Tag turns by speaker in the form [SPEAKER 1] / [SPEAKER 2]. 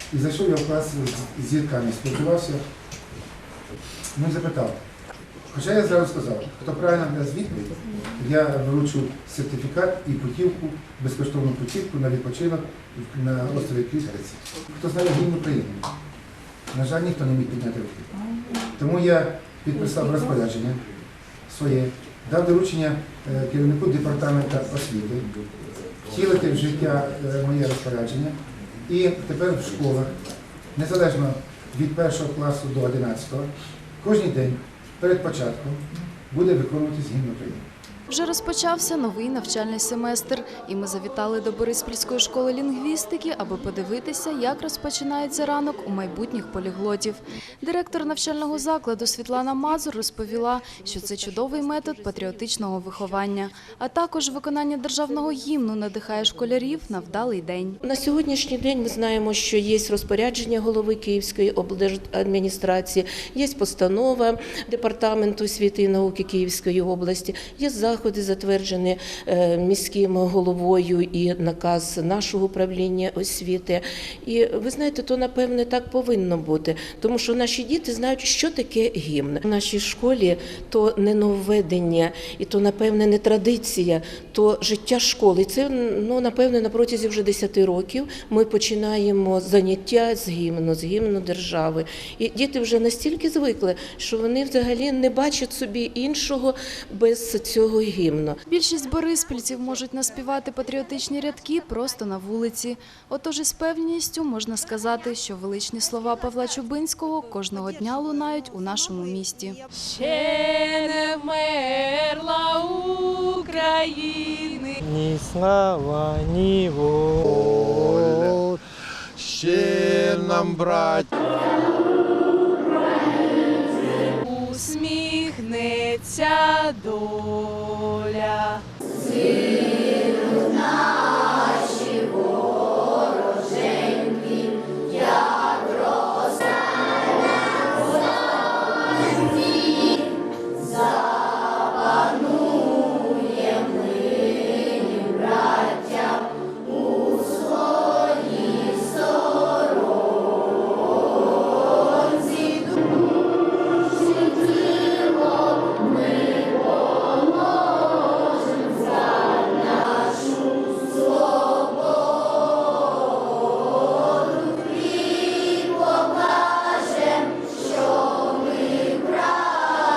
[SPEAKER 1] І зайшов я в клас з зірками, спілкувався, ну запитав. Хоча я зразу сказав, хто правильно дасть відповідь, я вручу сертифікат і путівку, безкоштовну путівку на відпочинок на острові Крістерці. Хто знає гімн України? На жаль, ніхто не міг підняти руки. Тому я підписав розпорядження своє, дав доручення е, керівнику департаменту освіти, втілити в життя е, моє розпорядження. І тепер в школах, незалежно від першого класу до 11-го, кожен день перед початком буде виконуватись гімн України.
[SPEAKER 2] Вже розпочався новий навчальний семестр, і ми завітали до Бориспільської школи лінгвістики, аби подивитися, як розпочинається ранок у майбутніх поліглотів. Директор навчального закладу Світлана Мазур розповіла, що це чудовий метод патріотичного виховання, а також виконання державного гімну надихає школярів на вдалий день.
[SPEAKER 3] На сьогоднішній день ми знаємо, що є розпорядження голови Київської облдержадміністрації, є постанова департаменту освіти і науки Київської області, є заходи, затверджені е, міським головою і наказ нашого управління освіти. І ви знаєте, то напевне так повинно бути, тому що наші діти знають, що таке гімн. В нашій школі то не нововведення, і то напевне не традиція, то життя школи. Це ну напевне на протязі вже 10 років ми починаємо заняття з гімну, з гімну держави. І діти вже настільки звикли, що вони взагалі не бачать собі іншого без цього гімну.
[SPEAKER 2] Більшість бориспільців можуть наспівати патріотичні рядки просто на вулиці. Отож, із певністю можна сказати, що величні слова Павла Чубинського кожного дня лунають у нашому місті.
[SPEAKER 4] Ще не вмерла України.
[SPEAKER 5] Ні слава, ні воль.
[SPEAKER 6] Ще нам, брать,
[SPEAKER 4] Усміхнеться доля.
[SPEAKER 6] і